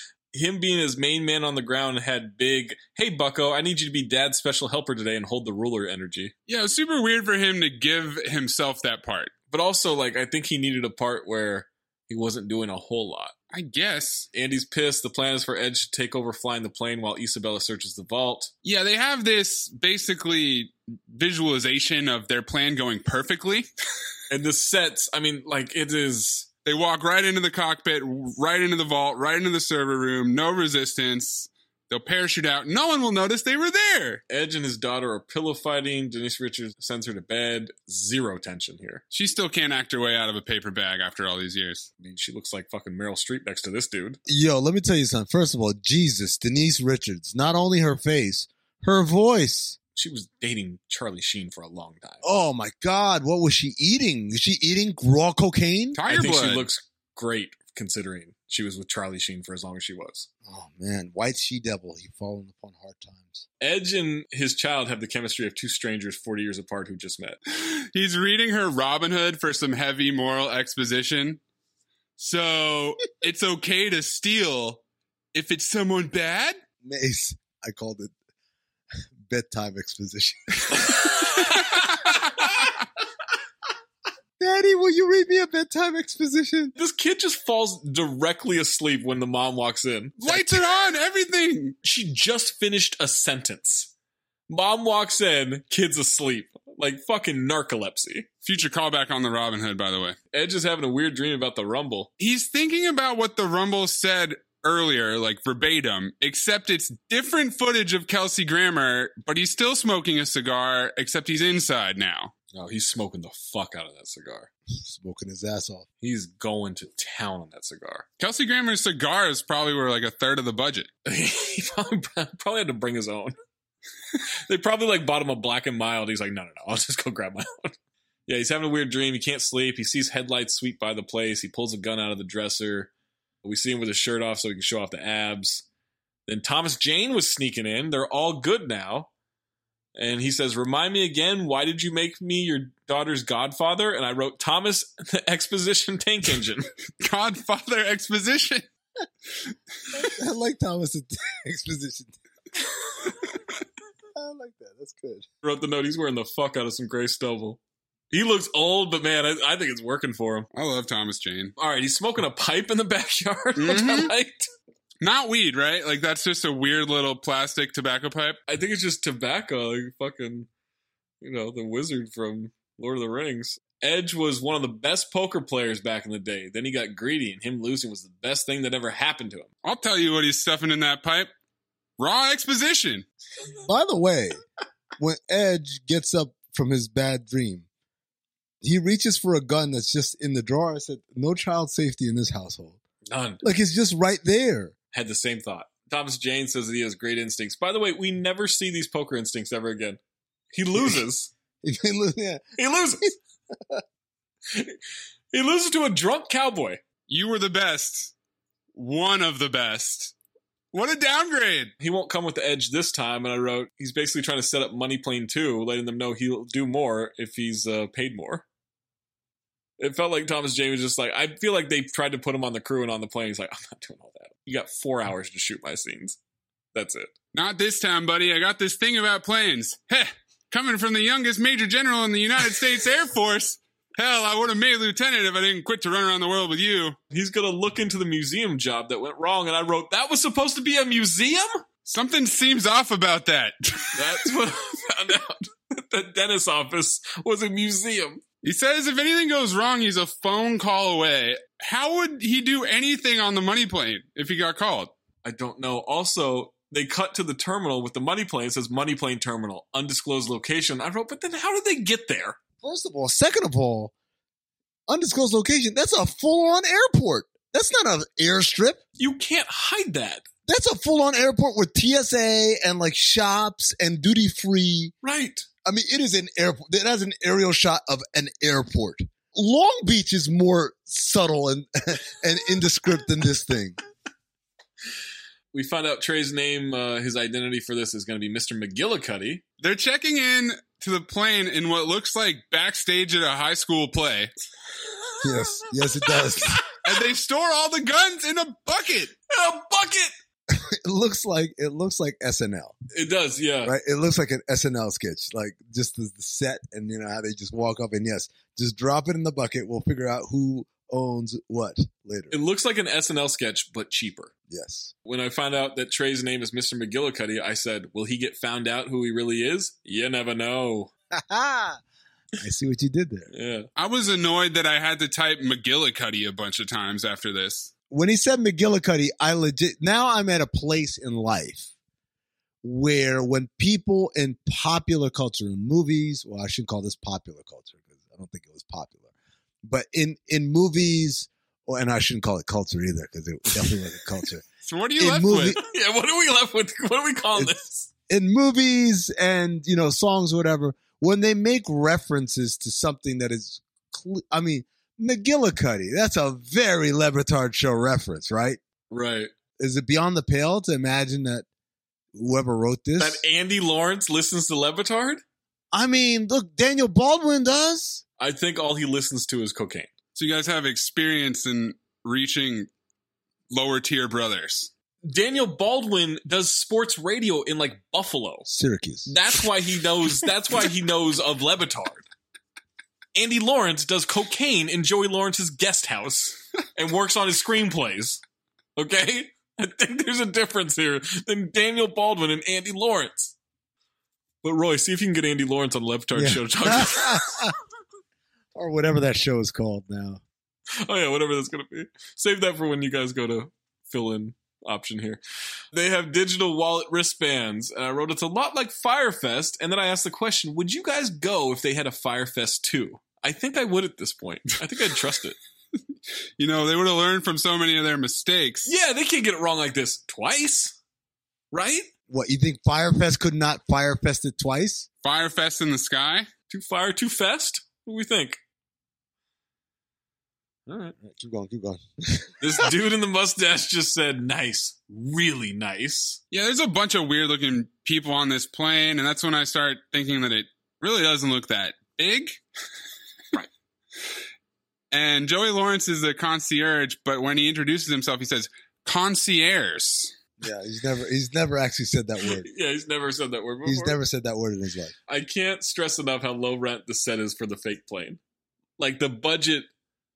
him being his main man on the ground had big, hey, bucko, I need you to be dad's special helper today and hold the ruler energy. Yeah, it was super weird for him to give himself that part. But also, like, I think he needed a part where he wasn't doing a whole lot. I guess. Andy's pissed. The plan is for Edge to take over flying the plane while Isabella searches the vault. Yeah, they have this basically visualization of their plan going perfectly. and the sets, I mean, like, it is. They walk right into the cockpit, right into the vault, right into the server room, no resistance. They'll parachute out. No one will notice they were there. Edge and his daughter are pillow fighting. Denise Richards sends her to bed. Zero tension here. She still can't act her way out of a paper bag after all these years. I mean, she looks like fucking Meryl Streep next to this dude. Yo, let me tell you something. First of all, Jesus, Denise Richards, not only her face, her voice. She was dating Charlie Sheen for a long time. Oh my God, what was she eating? Is she eating raw cocaine? Tiger I think blood. she looks great considering she was with Charlie Sheen for as long as she was. Oh man, white she devil, he fallen upon hard times. Edge and his child have the chemistry of two strangers 40 years apart who just met. He's reading her Robin Hood for some heavy moral exposition. So it's okay to steal if it's someone bad? Mace, I called it bedtime exposition. Daddy, will you read me a bedtime exposition? This kid just falls directly asleep when the mom walks in. Lights are on, everything. She just finished a sentence. Mom walks in, kid's asleep. Like fucking narcolepsy. Future callback on the Robin Hood, by the way. Edge is having a weird dream about the Rumble. He's thinking about what the Rumble said earlier, like verbatim, except it's different footage of Kelsey Grammer, but he's still smoking a cigar, except he's inside now. No, Oh, he's smoking the fuck out of that cigar. Smoking his ass off. He's going to town on that cigar. Kelsey Grammer's cigars probably were like a third of the budget. he probably, probably had to bring his own. they probably like bought him a black and mild. He's like, no, no, no, I'll just go grab my own. yeah, he's having a weird dream. He can't sleep. He sees headlights sweep by the place. He pulls a gun out of the dresser. We see him with his shirt off so he can show off the abs. Then Thomas Jane was sneaking in. They're all good now. And he says, Remind me again, why did you make me your daughter's godfather? And I wrote Thomas the Exposition Tank Engine. godfather Exposition. I like Thomas the Exposition. I like that. That's good. Wrote the note. He's wearing the fuck out of some gray stubble. He looks old, but man, I, I, think it's working for him. I love Thomas Jane. All right, he's smoking a pipe in the backyard, mm-hmm. which I liked. Not weed, right? Like that's just a weird little plastic tobacco pipe. I think it's just tobacco, like fucking, you know, the wizard from Lord of the Rings. Edge was one of the best poker players back in the day. Then he got greedy, and him losing was the best thing that ever happened to him. I'll tell you what he's stuffing in that pipe: raw exposition. By the way, when Edge gets up from his bad dream, he reaches for a gun that's just in the drawer. I said, no child safety in this household. None. Like it's just right there. Had the same thought. Thomas Jane says that he has great instincts. By the way, we never see these poker instincts ever again. He loses. If he loses, yeah. He loses. he loses to a drunk cowboy. You were the best. One of the best. What a downgrade. He won't come with the edge this time. And I wrote, he's basically trying to set up Money Plane 2, letting them know he'll do more if he's uh, paid more. It felt like Thomas Jane was just like, I feel like they tried to put him on the crew and on the plane. He's like, I'm not doing all that. You got four hours to shoot my scenes. That's it. Not this time, buddy. I got this thing about planes. Heh. Coming from the youngest major general in the United States Air Force. Hell, I would have made lieutenant if I didn't quit to run around the world with you. He's going to look into the museum job that went wrong. And I wrote, that was supposed to be a museum? Something seems off about that. That's what I found out. The dentist's office was a museum. He says if anything goes wrong, he's a phone call away. How would he do anything on the money plane if he got called? I don't know. Also, they cut to the terminal with the money plane. It says money plane terminal, undisclosed location. I wrote, but then how did they get there? First of all, second of all, undisclosed location. That's a full-on airport. That's not an airstrip. You can't hide that. That's a full-on airport with TSA and like shops and duty-free. Right. I mean, it is an airport. That has an aerial shot of an airport. Long Beach is more subtle and and indescript than this thing. we find out Trey's name, uh, his identity for this is going to be Mr. McGillicuddy. They're checking in to the plane in what looks like backstage at a high school play. Yes, yes, it does. and they store all the guns in a bucket. In a bucket. it looks like it looks like SNL. It does, yeah. Right. It looks like an SNL sketch, like just the, the set, and you know how they just walk up and yes, just drop it in the bucket. We'll figure out who owns what later. It looks like an SNL sketch, but cheaper. Yes. When I found out that Trey's name is Mr. McGillicuddy, I said, Will he get found out who he really is? You never know. I see what you did there. Yeah. I was annoyed that I had to type McGillicuddy a bunch of times after this. When he said McGillicuddy, I legit, now I'm at a place in life where when people in popular culture, in movies, well, I shouldn't call this popular culture because I don't think it was popular but in in movies, well, and I shouldn't call it culture either because it definitely wasn't culture. so what are you In left movie- with? Yeah, what are we left with? What do we call It's- this? in movies and you know songs, or whatever, when they make references to something that is, cle- I mean, McGillicuddy. That's a very Levitard show reference, right? Right. Is it beyond the pale to imagine that whoever wrote this? That Andy Lawrence listens to Levitard? I mean, look, Daniel Baldwin does. I think all he listens to is cocaine. So you guys have experience in reaching lower tier brothers. Daniel Baldwin does sports radio in like Buffalo. Syracuse. That's why he knows. That's why he knows of Levitard. Andy Lawrence does cocaine in Joey Lawrence's guest house and works on his screenplays. Okay, I think there's a difference here than Daniel Baldwin and Andy Lawrence. But Roy, see if you can get Andy Lawrence on Levitard Yeah. show. Talk- or whatever that show is called now. oh yeah, whatever that's gonna be. Save that for when you guys go to fill in option here. They have digital wallet wristbands. And I wrote it's a lot like Firefest, and then I asked the question, would you guys go if they had a Firefest too? I think I would at this point. I think I'd trust it. You know, they would have learned from so many of their mistakes. yeah, they can't get it wrong like this twice. Right? What you think? Firefest could not Firefest it twice. Firefest in the sky. Too fire, too fest? What do we think? All right. Keep going. Keep going. This dude in the mustache just said, nice. Really nice. Yeah, there's a bunch of weird looking people on this plane, and that's when I start thinking that it really doesn't look that big. Right. And Joey Lawrence is the concierge, but when he introduces himself, he says, concierge. Yeah, he's never he's never actually said that word. Yeah, he's never said that word before. He's never said that word in his life. I can't stress enough how low rent the set is for the fake plane. Like the budget